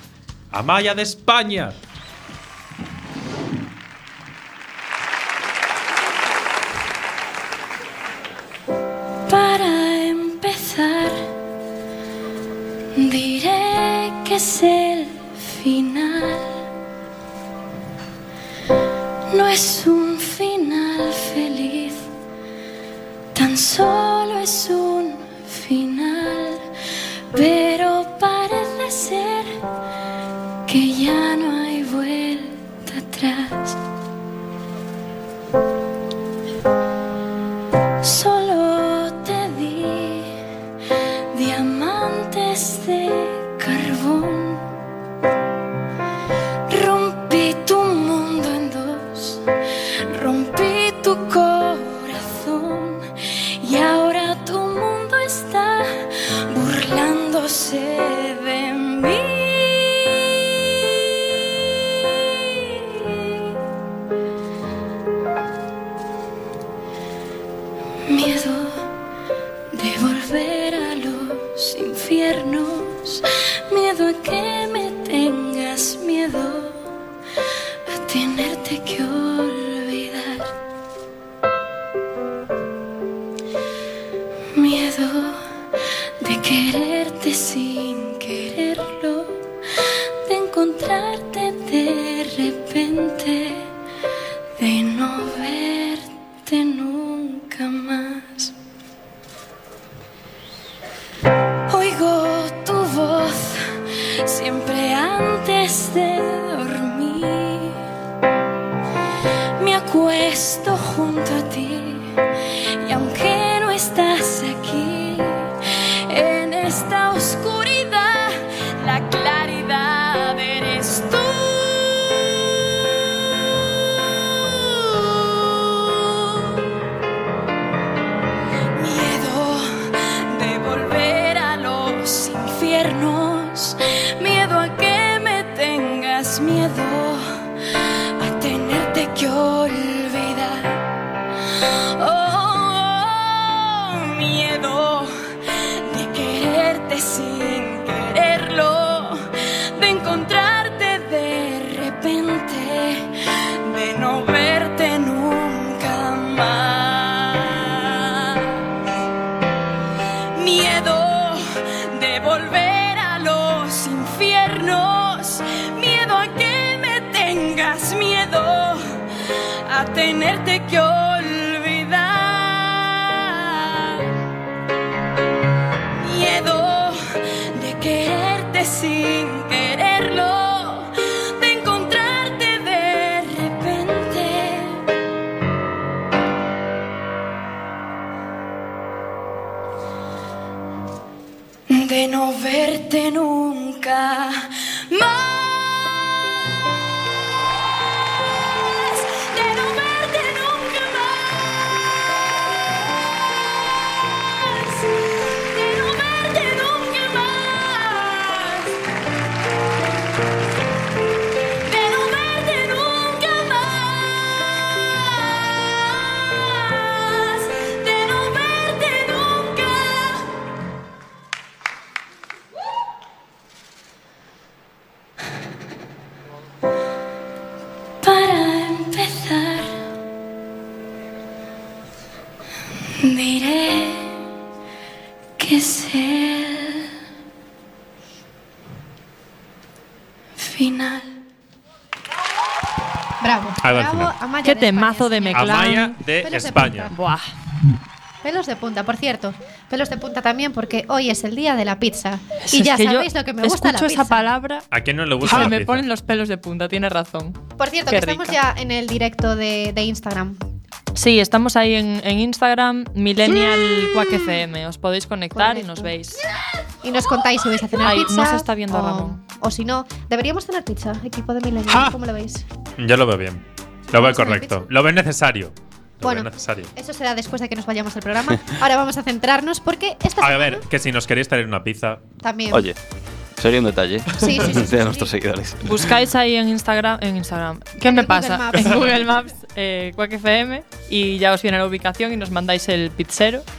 Amaya de España. Para empezar, diré que es el final. No es un final feliz, tan solo es un final. Pero parece ser que ya no hay vuelta atrás. Solo te di diamantes de carbón. Rompí tu mundo en dos, rompí tu corazón y ahora tu mundo está burlándose de mí. miedo de volver a los infiernos, miedo a que me tengas miedo, a tenerte que olvidar, miedo de quererte sin quererlo, de encontrarte de repente, de no verte nunca más. Oigo tu voz siempre antes de dormir. Me acuesto junto a ti y aunque no estás aquí, en esta oscuridad, la claridad eres tú. Miedo de volver a los infiernos, miedo a que me tengas miedo, a tenerte que olvidar. Oh, oh, oh, miedo de quererte sin quererlo, de encontrarte de repente, de no verte nunca más. Miedo de volver a los infiernos, miedo a que me tengas miedo, a tenerte que olvidar. Miedo de quererte sin quererlo, de encontrarte de repente. de no verte nunca más. De no verte nunca más. De no verte nunca más. De no verte nunca más. De no verte nunca Para empezar, diré que es el final. Bravo. Ahí va el final. Amaya Qué de España, temazo de señor. Meclán. Amaya de Pelos de España. punta. Buah. Pelos de punta, por cierto. Pelos de punta también porque hoy es el día de la pizza. Pues Es- Y ya es que yo sabéis lo que me gusta la escucho pizza. esa palabra ¿A quién no le y gusta se la Ah, me pizza? ponen los pelos de punta, tienes razón. Por cierto, Qué que estamos rica. ya en el directo de, de Instagram. Sí, estamos ahí en, en Instagram, Millennial Quack FM. Os podéis conectar y nos veis. Y nos contáis si vais a cenar Ay, pizza. no se está viendo o, Ramón. O si no, deberíamos cenar pizza, equipo de Milenio. ¿Cómo lo veis? Yo lo veo bien. Lo veo correcto. Lo veo necesario. Lo Bueno. veo necesario. Eso será después de que nos vayamos al programa. Ahora vamos a centrarnos porque esta A ver, que si nos queréis traer una pizza. también. Oye, sería un detalle Sí, sí, sí, sí, de nuestros seguidores. Buscáis ahí en Instagram. En Instagram. ¿Qué me pasa? Maps. En Google Maps, eh, Quack FM, y ya os viene la ubicación y nos mandáis el pizzero.